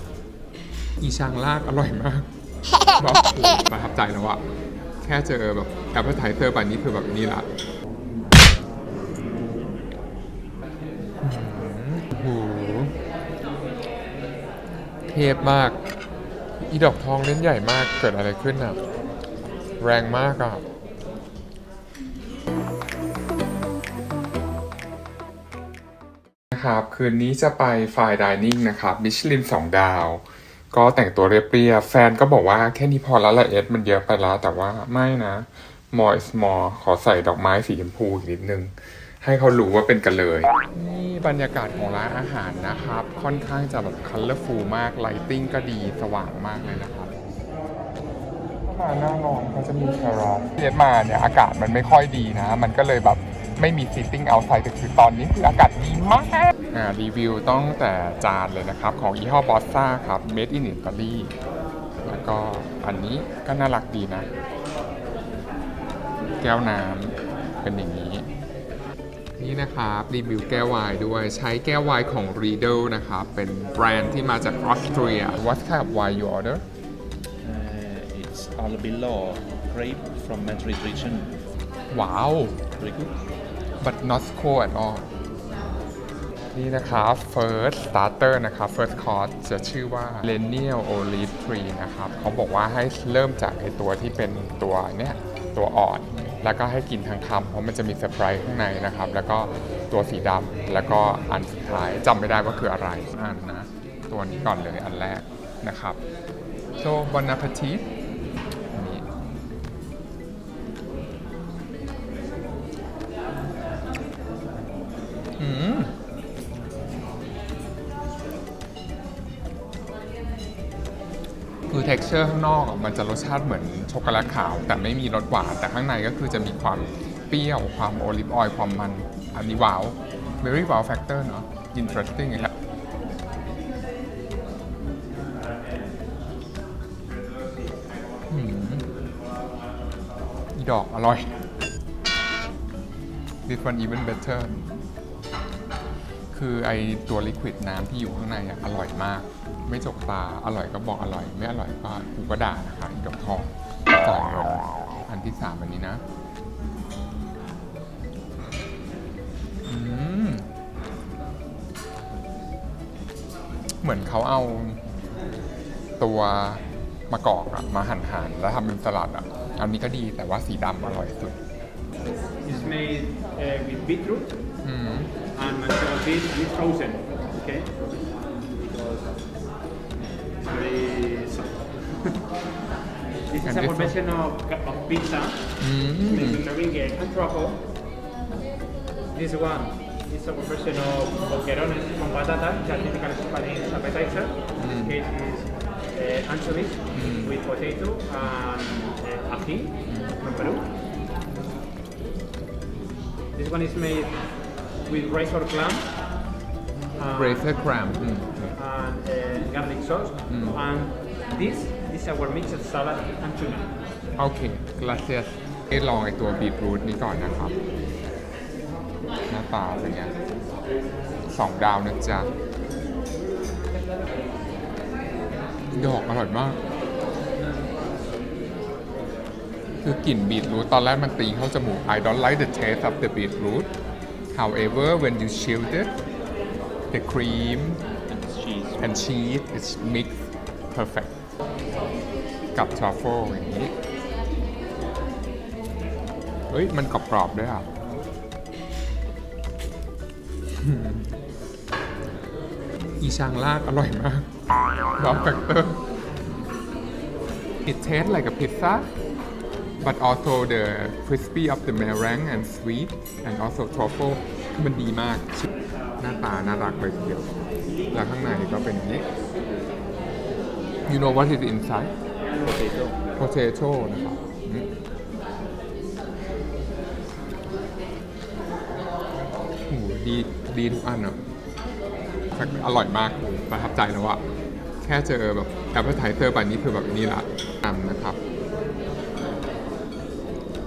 อีช่างลากอร่อยมากแบบโอ้โหประทับใจแล้วอะแค่เจอแบบแอปเปิลไทเซอร์แบบนี้คือแบบนี้ละอื้อหือโอ้โหเทพมาก อีดอกทองเล่นใหญ่มากเกิดอะไรขึ้นอะแรงมากอะ นะครับ คืนนี้จะไปฟายดิเนิ่งนะครับมิชลิน2ดาว ก็แต่งตัวเรียบๆแฟนก็บอกว่าแค่นี้พอแล้วละเอสมันเยอะไปแล้ว แต่ว่าไม่นะ more is more ขอใส่ดอกไม้สีชมพูอีกนิดนึง ให้เขารู้ว่าเป็นกันเลย นี่บรรยากาศของร้านอาหารนะครับ ค่อนข้างจะแบบคัลเลอร์ฟูลมากไลติ้งก็ดีสว่างมากเลยนะครับมาหน้านอนเขาจะมีแครอทเรียนมาเนี่ยอากาศมันไม่ค่อยดีนะ มันก็เลยแบบ ไม่มีซิตติ้งเอาไซด์แต่คือตอนนี้คืออากาศดีมากอ่ารีวิวต้องแต่จานเลยนะครับ ของยี่ห้อบอสซ่าครับ made in Italy แล้วก็อันนี้ก็น่ารักดีนะ แก้วน้ำเป็นอย่างนี้ นี่นะครับรีวิวแก้วไวน์ด้วยใช้แก้วไวน์ของ Riedel นะครับ เป็นแบรนด์ที่มาจากออสเตรีย What kind of wine you order Uh, it's Albillo grape from Madrid region. ว้าว Very good. But not cold at all นี่นะครับ first starter นะครับ first course จะชื่อว่า Lenial Olive Tree นะครับ เขาบอกว่าให้เริ่มจากไอตัวที่เป็นตัวเนี้ยตัวอ่อน แล้วก็ให้กินทั้งคำเพราะมันจะมีเซอร์ไพรส์ข้างในนะครับ แล้วก็ตัวสีดำแล้วก็อันสุดท้ายจำไม่ได้ว่าคืออะไรอ่านนะ ตัวนี้ก่อนเลยอันแรกนะครับ so bon appetit คือ texture ข้างนอกมันจะรสชาติเหมือนช็อกโกแลตขาว แต่ไม่มีรสหวานแต่ข้างในก็คือจะมีความเปรี้ยวความโอลิฟออยล์ความมัน อันนี้ว้าว very wow factor เนอะ interesting ครับดอกอร่อย this one even better คือไอตัวลิควิดน้ำที่อยู่ข้างในอะอร่อยมาก ไม่จกตาอร่อยก็บอกอร่อย ไม่อร่อยก็กูก็ด่านะคะอีกดอกทองจ่ายเงินอันที่สามอันนี้นะอืมเหมือนเขาเอาตัวมะกอกอะมาหั่นหั่นๆแล้วทำเป็นสลัดอะอันนี้ก็ดีแต่ว่าสีดำอร่อยสุด It's made uh, with beetroot อืม and manchego beef with frozen. Okay? Because it's very soft. this is a formation of, of pizza อืม made with meringue and truffle. This one is a version of boquerones con patata, a typical Spanish appetizer. In this case is uh, anchovies with potato and uh, ají from Peru. This one is made with rice or clam. and- เรเซอร์ครามอืม and uh, garlic sauce. And this, this is our mixed salad and tuna. โอเค gracias ให้ลองไอตัวบีทรูทนี้ก่อนนะครับ หน้าตาเป็นไงสองดาวนะจ๊ะ ดอกอร่อยมาก คือกลิ่นบีทรูทตอนแรกมันตีเข้าจมูก I don't like the taste of the beetroot however when you chilled it the cream And cheese. and cheese is mixed perfect กับทรัฟเฟิลอย่างนี้ เฮ้ย มันกรอบๆด้วยอะ อีช่างลากอร่อยมากว้าวแฟกเตอร์ It tastes like a pizza but also the crispy of the meringue and sweet and also truffle มันดีมาก หน้าตาน่ารักเลยทีเดียว แล้วข้างในก็เป็นอย่างนี้ You know what is inside Potato. potato นะครับอืมโอ้โหดีดีทุกอันอะอร่อยมากประทับใจแล้วอะแค่เจอแบบแอปเปิลไทเซอร์แบบนี้คือแบบนี้ละอันนะครับ